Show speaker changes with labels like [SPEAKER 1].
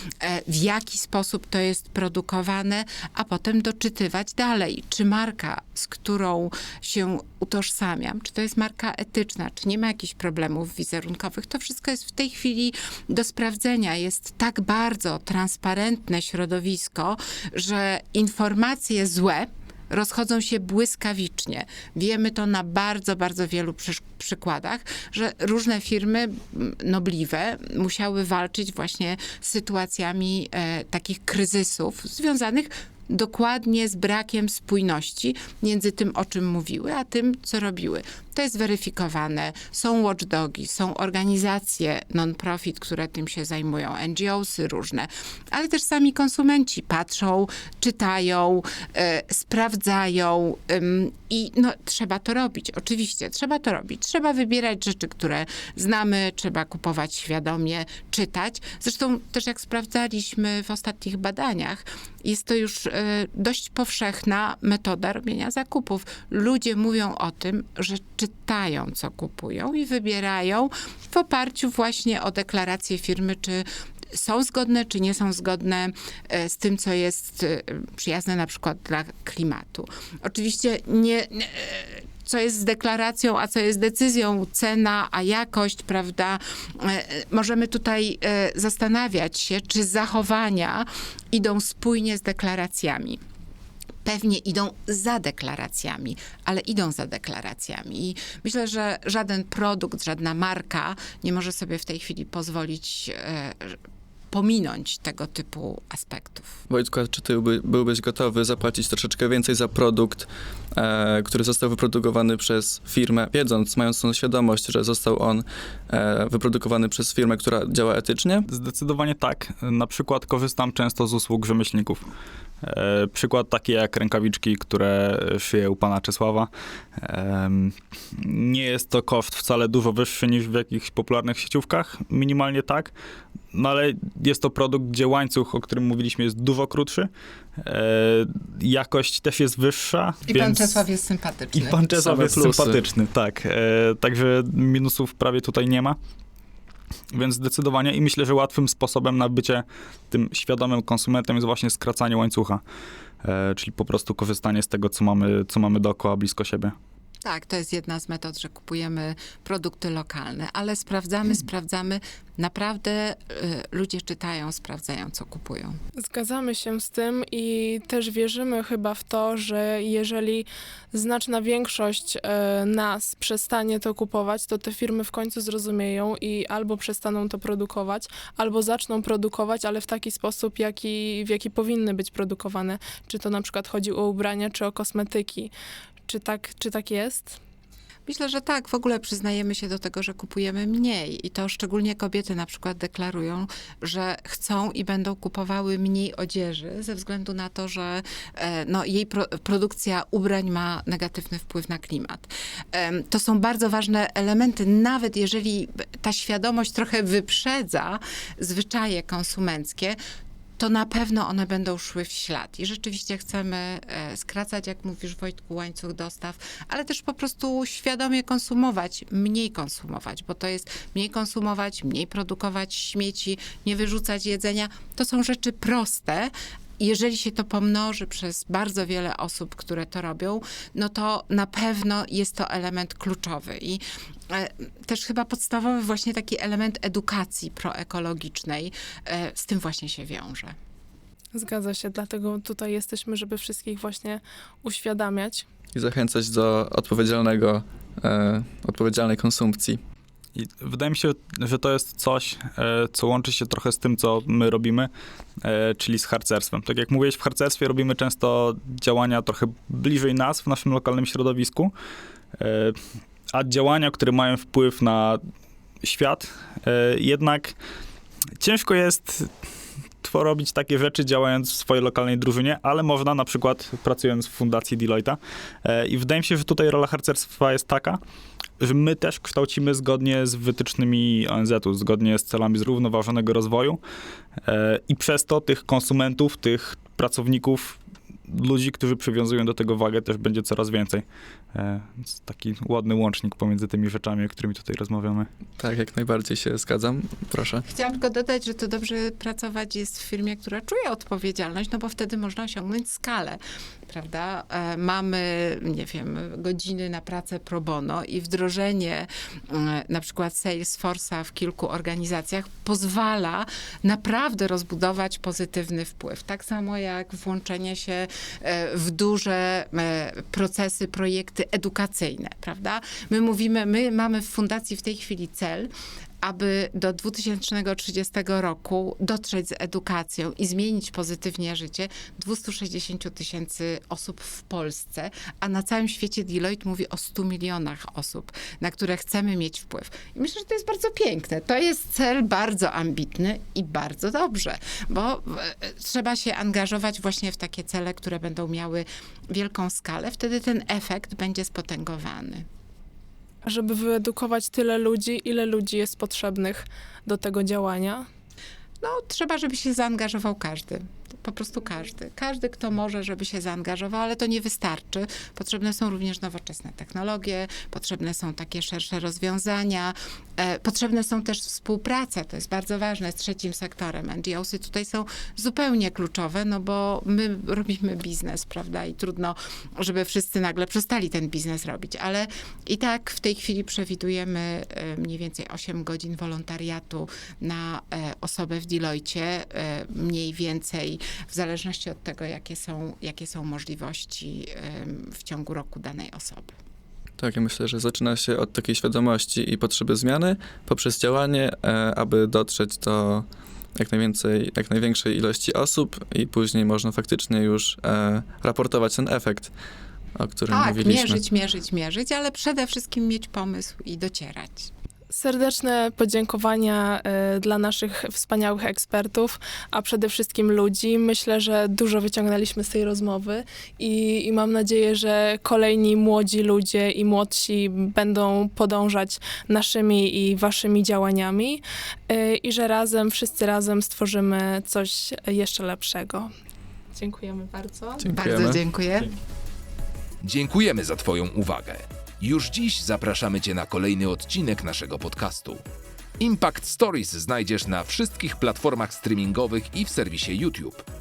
[SPEAKER 1] e, w jaki sposób to jest produkowane, a potem doczytywać dalej, czy marka, z którą się utożsamiam, czy to jest marka etyczna, czy nie ma jakichś problemów wizerunkowych. To wszystko jest w tej chwili do sprawdzenia. Jest tak bardzo transparentne środowisko, że informacje złe rozchodzą się błyskawicznie. Wiemy to na bardzo, bardzo wielu przysz- przykładach, że różne firmy nobliwe musiały walczyć właśnie z sytuacjami e, takich kryzysów związanych dokładnie z brakiem spójności między tym, o czym mówiły, a tym, co robiły. To jest weryfikowane. Są watchdogi, są organizacje non-profit, które tym się zajmują, NGOsy różne, ale też sami konsumenci patrzą, czytają, e, sprawdzają i no, trzeba to robić. Oczywiście, trzeba to robić. Trzeba wybierać rzeczy, które znamy, trzeba kupować świadomie, czytać. Zresztą też jak sprawdzaliśmy w ostatnich badaniach, jest to już dość powszechna metoda robienia zakupów. Ludzie mówią o tym, że czytają, co kupują i wybierają w oparciu właśnie o deklarację firmy, czy są zgodne, czy nie są zgodne e, z tym, co jest e, przyjazne na przykład dla klimatu. Oczywiście nie co jest z deklaracją, a co jest decyzją, cena, a jakość, prawda? E, Możemy tutaj e, zastanawiać się, czy zachowania idą spójnie z deklaracjami. Pewnie idą za deklaracjami, ale idą za deklaracjami. I myślę, że żaden produkt, żadna marka nie może sobie w tej chwili pozwolić e, pominąć tego typu aspektów.
[SPEAKER 2] Wojtku, czy ty by, byłbyś gotowy zapłacić troszeczkę więcej za produkt, e, który został wyprodukowany przez firmę, wiedząc, mając tą świadomość, że został on e, wyprodukowany przez firmę, która działa etycznie?
[SPEAKER 3] Zdecydowanie tak. Na przykład korzystam często z usług rzemieślników. E, przykład taki jak rękawiczki, które szyje u pana Czesława. Em, nie jest to koszt wcale dużo wyższy niż w jakichś popularnych sieciówkach, minimalnie tak, no ale jest to produkt, gdzie łańcuch, o którym mówiliśmy, jest dużo krótszy. E, jakość też jest wyższa.
[SPEAKER 1] I pan
[SPEAKER 3] więc...
[SPEAKER 1] Czesław jest
[SPEAKER 3] I
[SPEAKER 1] sympatyczny.
[SPEAKER 3] pan Czesław
[SPEAKER 2] Same
[SPEAKER 3] jest
[SPEAKER 2] plusy.
[SPEAKER 3] sympatyczny, tak. E, także minusów prawie tutaj nie ma. Więc zdecydowanie i myślę, że łatwym sposobem na bycie tym świadomym konsumentem jest właśnie skracanie łańcucha. E, czyli po prostu korzystanie z tego, co mamy, co mamy dookoła, blisko siebie.
[SPEAKER 1] Tak, to jest jedna z metod, że kupujemy produkty lokalne, ale sprawdzamy, sprawdzamy. Naprawdę y, ludzie czytają, sprawdzają, co kupują.
[SPEAKER 4] Zgadzamy się z tym i też wierzymy chyba w to, że jeżeli znaczna większość e, nas przestanie to kupować, to te firmy w końcu zrozumieją i albo przestaną to produkować, albo zaczną produkować, ale w taki sposób, jaki, w jaki powinny być produkowane. Czy to na przykład chodzi o ubrania, czy o kosmetyki. Czy tak, czy tak jest?
[SPEAKER 1] Myślę, że tak. W ogóle przyznajemy się do tego, że kupujemy mniej. I to szczególnie kobiety na przykład deklarują, że chcą i będą kupowały mniej odzieży ze względu na to, że e, no, jej pro, produkcja ubrań ma negatywny wpływ na klimat. To są bardzo ważne elementy, nawet jeżeli ta świadomość trochę wyprzedza zwyczaje konsumenckie, to na pewno one będą szły w ślad. I rzeczywiście chcemy e, skracać, jak mówisz Wojtku, łańcuch dostaw, ale też po prostu świadomie konsumować, mniej konsumować, bo to jest mniej konsumować, mniej produkować śmieci, nie wyrzucać jedzenia. To są rzeczy proste, jeżeli się to pomnoży przez bardzo wiele osób, które to robią, no to na pewno jest to element kluczowy. I e, też chyba podstawowy właśnie taki element edukacji proekologicznej e, z tym właśnie się wiąże.
[SPEAKER 4] Zgadza się, dlatego tutaj jesteśmy, żeby wszystkich właśnie uświadamiać.
[SPEAKER 2] I zachęcać do odpowiedzialnego, e, odpowiedzialnej konsumpcji.
[SPEAKER 3] I wydaje mi się, że to jest coś, e, co łączy się trochę z tym, co my robimy, e, czyli z harcerstwem. Tak jak mówiłeś, w harcerstwie robimy często działania trochę bliżej nas, w naszym lokalnym środowisku, e, a działania, które mają wpływ na świat, jednak ciężko jest two- robić takie rzeczy działając w swojej lokalnej drużynie, ale można na przykład pracując w fundacji Deloitta. E, I wydaje mi się, że tutaj rola harcerstwa jest taka, my też kształcimy zgodnie z wytycznymi ONZ-u, zgodnie z celami zrównoważonego rozwoju e, i przez to tych konsumentów, tych pracowników ludzi, którzy przywiązują do tego wagę, też będzie coraz więcej. E, taki ładny łącznik pomiędzy tymi rzeczami, o którymi tutaj rozmawiamy.
[SPEAKER 2] Tak, jak najbardziej się zgadzam. Proszę.
[SPEAKER 1] Chciałam tylko dodać, że to dobrze pracować jest w firmie, która czuje odpowiedzialność, no bo wtedy można osiągnąć skalę, prawda? E, Mamy, nie wiem, godziny na pracę pro bono i wdrożenie e, na przykład Salesforce'a w kilku organizacjach pozwala naprawdę rozbudować pozytywny wpływ. Tak samo jak włączenie się e, w duże procesy, projekty edukacyjne, prawda? My mówimy, my mamy w fundacji w tej chwili cel, aby do 2030 roku dotrzeć z edukacją i zmienić pozytywnie życie 260 tysięcy osób w Polsce, a na całym świecie Deloitte mówi o 100 milionach osób, na które chcemy mieć wpływ. I myślę, że to jest bardzo piękne. To jest cel bardzo ambitny i bardzo dobrze, bo e, trzeba się angażować właśnie w takie cele, które będą miały wielką skalę. Wtedy ten efekt będzie spotęgowany.
[SPEAKER 4] Żeby wyedukować tyle ludzi, ile ludzi jest potrzebnych do tego działania?
[SPEAKER 1] No, trzeba, żeby się zaangażował każdy. Po prostu każdy. Każdy, kto może, żeby się zaangażował, ale to nie wystarczy. Potrzebne są również nowoczesne technologie, potrzebne są takie szersze rozwiązania, e, potrzebne są też współprace, to jest bardzo ważne, z trzecim sektorem. NGOsy tutaj są zupełnie kluczowe, no bo my robimy biznes, prawda, i trudno, żeby wszyscy nagle przestali ten biznes robić, ale i tak w tej chwili przewidujemy e, mniej więcej 8 godzin wolontariatu na e, osobę w Deloitte, e, mniej więcej w zależności od tego, jakie są, jakie są możliwości w ciągu roku danej osoby.
[SPEAKER 2] Tak, ja myślę, że zaczyna się od takiej świadomości i potrzeby zmiany poprzez działanie, e, aby dotrzeć do jak najwięcej, jak największej ilości osób i później można faktycznie już e, raportować ten efekt, o którym
[SPEAKER 1] Tak,
[SPEAKER 2] mówiliśmy.
[SPEAKER 1] mierzyć, mierzyć, mierzyć, ale przede wszystkim mieć pomysł i docierać.
[SPEAKER 4] Serdeczne podziękowania e, dla naszych wspaniałych ekspertów, a przede wszystkim ludzi. Myślę, że dużo wyciągnęliśmy z tej rozmowy i, i mam nadzieję, że kolejni młodzi ludzie i młodsi będą podążać naszymi i waszymi działaniami e, i że razem, wszyscy razem stworzymy coś jeszcze lepszego. Dziękujemy bardzo.
[SPEAKER 2] Dziękujemy.
[SPEAKER 1] Bardzo dziękuję.
[SPEAKER 5] Dziękujemy za Twoją uwagę. Już dziś zapraszamy Cię na kolejny odcinek naszego podcastu. Impact Stories znajdziesz na wszystkich platformach streamingowych i w serwisie YouTube.